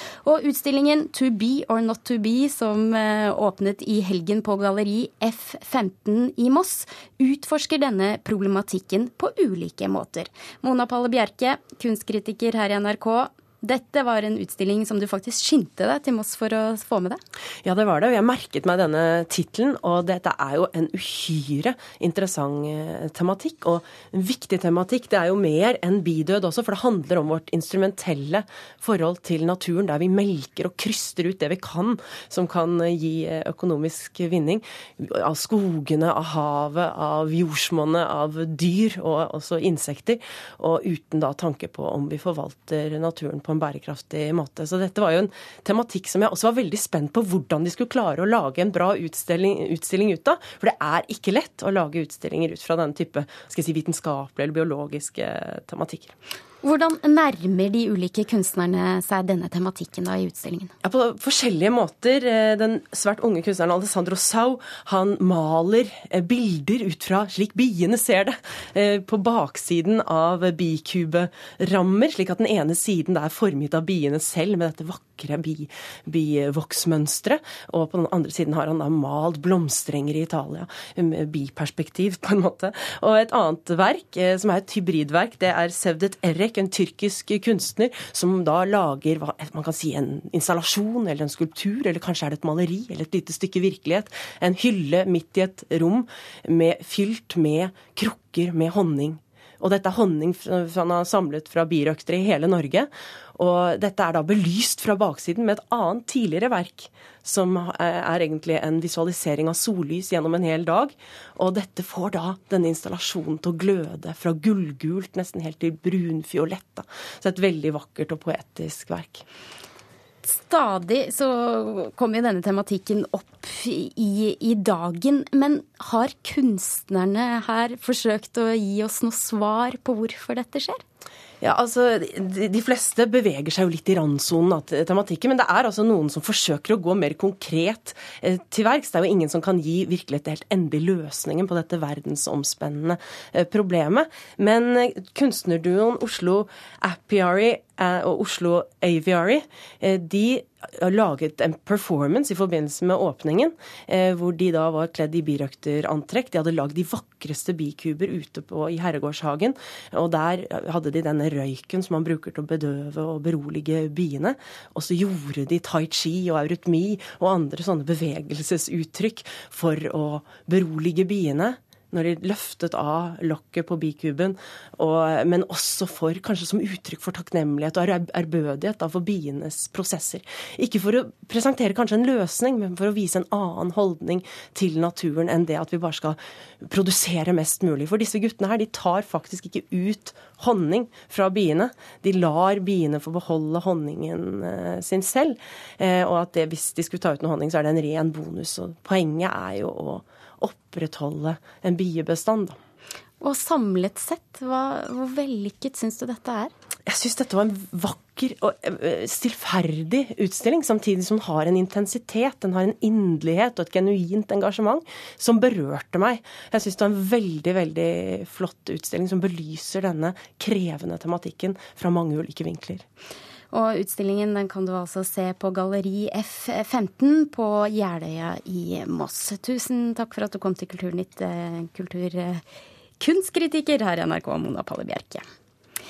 Og utstillingen To be or not to be, som eh, åpnet i helgen på galleri F15 i Moss, utforsker denne problematikken på ulike måter. Mona Palle Bjerke, kunstkritiker her i NRK. Dette var en utstilling som du faktisk skyndte deg til Moss for å få med deg? Ja, det var det. Og jeg merket meg denne tittelen. Og dette er jo en uhyre interessant eh, tematikk. Og en viktig tematikk. Det er jo mer enn bidød også, for det handler om vårt instrumentelle forhold til naturen, der vi melker og kryster ut det vi kan som kan gi eh, økonomisk vinning. Av skogene, av havet, av jordsmonnet, av dyr og også insekter. Og uten da tanke på om vi forvalter naturen på en bærekraftig måte. Så dette var jo en tematikk som jeg også var veldig spent på hvordan de skulle klare å lage en bra utstilling, utstilling ut av. For det er ikke lett å lage utstillinger ut fra denne type skal jeg si, vitenskapelige eller biologiske tematikker. Hvordan nærmer de ulike kunstnerne seg denne tematikken da i utstillingen? Ja, På forskjellige måter. Eh, den svært unge kunstneren Alessandro Sau han maler eh, bilder ut fra slik biene ser det, eh, på baksiden av bikuberammer, slik at den ene siden er formet av biene selv med dette vakre bi, og på den andre siden har han da malt blomsterenger i Italia, med biperspektiv på en måte. Og et annet verk, som er et hybridverk, det er Sevdet Erek en tyrkisk kunstner, som da lager man kan si en installasjon eller en skulptur, eller kanskje er det et maleri eller et lite stykke virkelighet. En hylle midt i et rom med, fylt med krukker med honning Og dette er honning han har samlet fra birøktere i hele Norge. Og dette er da belyst fra baksiden med et annet tidligere verk, som er egentlig en visualisering av sollys gjennom en hel dag. Og dette får da denne installasjonen til å gløde fra gullgult nesten helt til brunfiolett. Så et veldig vakkert og poetisk verk. Stadig så kommer jo denne tematikken opp i, i, dagen. Men har kunstnerne her forsøkt å gi oss noe svar på hvorfor dette skjer? Ja, altså, de, de, fleste beveger seg jo litt i randsonen av tematikken, men det er altså noen som forsøker å gå mer konkret eh, til verks. Det er jo ingen som kan gi virkelig et helt endelig løsningen på dette verdensomspennende eh, problemet. Men eh, kunstnerduoen Oslo Apiary Eh, og Oslo Aviary, eh, de har laget en performance i forbindelse med åpningen, eh, hvor de da var kledd i birøkterantrekk. De hadde lagd de vakreste bikuber ute på, i Herregårdshagen. Og der hadde de denne røyken som man bruker til å bedøve og berolige biene. Og så gjorde de tai chi og eurytmi og andre sånne bevegelsesuttrykk for å berolige biene når de løftet av lokket på bikuben, og, men også for, kanskje som uttrykk for takknemlighet og ærbødighet for bienes prosesser. Ikke for å presentere kanskje en løsning, men for å vise en annen holdning til naturen enn det at vi bare skal produsere mest mulig. For disse guttene her, de tar faktisk ikke ut honning fra biene. De lar biene få beholde honningen eh, sin selv. Eh, og at det, hvis de skulle ta ut noe honning, så er det en ren bonus. Og poenget er jo å opprettholde en biebestand. Og samlet sett, hva, hvor vellykket syns du dette er? Jeg syns dette var en vakker og eh, stillferdig utstilling, samtidig som den har en intensitet, den har en inderlighet og et genuint engasjement som berørte meg. Jeg syns det var en veldig, veldig flott utstilling som belyser denne krevende tematikken fra mange ulike vinkler. Og utstillingen den kan du altså se på Galleri F15 på Jeløya i Moss. Tusen takk for at du kom til Kulturnytt, eh, kulturkunstkritiker her i NRK, Mona Palle Bjerke.